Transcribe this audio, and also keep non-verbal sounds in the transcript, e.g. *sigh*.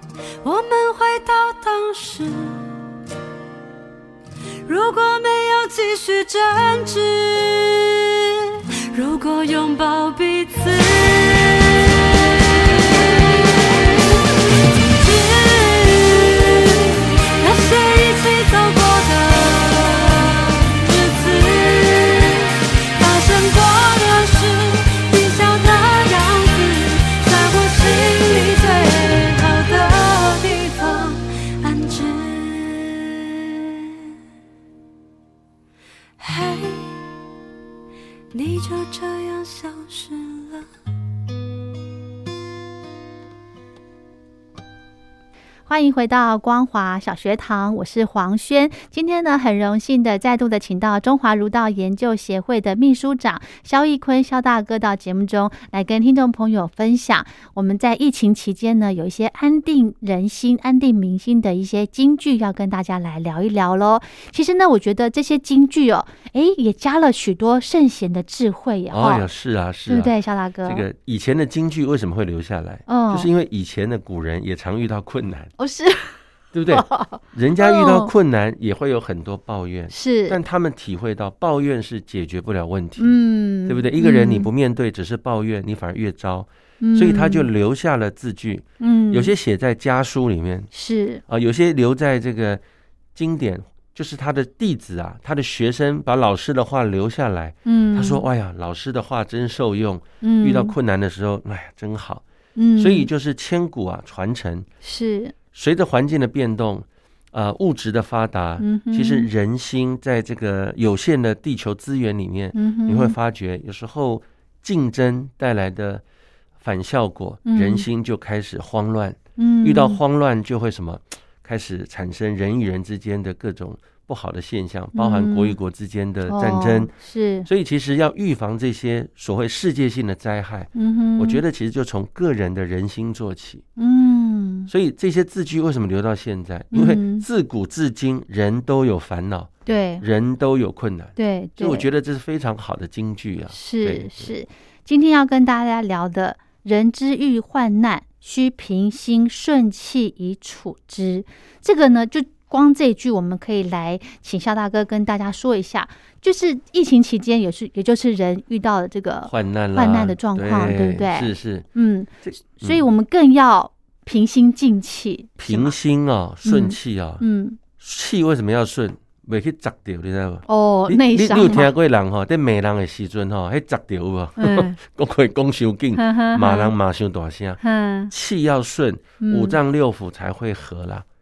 我们回到当时。如果没有继续争执，如果拥抱彼此。总之那些一起走过的日子，发生过的事，你笑的样子，在我心里最好的地方安置。嘿，你就这样消失了。欢迎回到光华小学堂，我是黄轩。今天呢，很荣幸的再度的请到中华儒道研究协会的秘书长肖义坤肖大哥到节目中来跟听众朋友分享我们在疫情期间呢有一些安定人心、安定民心的一些金句，要跟大家来聊一聊喽。其实呢，我觉得这些金句哦，诶，也加了许多圣贤的智慧耶哦哟，是啊，是对啊，不对，肖大哥？这个以前的京剧为什么会留下来？嗯就是因为以前的古人也常遇到困难，哦是对 *laughs* 不对？人家遇到困难也会有很多抱怨，哦是，但他们体会到抱怨是解决不了问题，嗯，对不对？一个人你嗯不面对，只是抱怨，你反而越糟，所以他就留下了字句，嗯，有些写在家书里面是啊、有些留在这个经典。就是他的弟子啊，他的学生把老师的话留下来。嗯，他说：“哎呀，老师的话真受用，嗯，遇到困难的时候，哎呀，真好。”嗯，所以就是千古啊传承。是随着环境的变动，呃，物质的发达，嗯哼其实人心在这个有限的地球资源里面，嗯哼，你会发觉有时候竞争带来的反效果，嗯人心就开始慌乱。嗯遇到慌乱就会什么，开始产生人与人之间的各种不好的现象，包含国与国之间的战争嗯哦。是，所以其实要预防这些所谓世界性的灾害，嗯哼，我觉得其实就从个人的人心做起。嗯，所以这些字句为什么留到现在？嗯因为自古至今，人都有烦恼，对人都有困难，对，所以我觉得得这是非常好的金句啊。是对是，今天要跟大家聊的“人之遇患难，须平心顺气以处之”，这个呢就。光这一句，我们可以来请肖大哥跟大家说一下，就是疫情期间，也是也就是人遇到的这个患难啦，患难的状况对不对是是，嗯这，所以我们更要平心静气，是吗平心啊，顺气啊，嗯气为什么要顺？袂去砸掉，你知道吗？哦你内你伤你有嘛听过人吼，在骂人的时阵吼，迄砸掉有无？ *laughs* 嗯， *laughs* 讲话讲伤紧，呵呵骂人骂伤大声，哼气要顺，嗯五脏六腑才会和啦。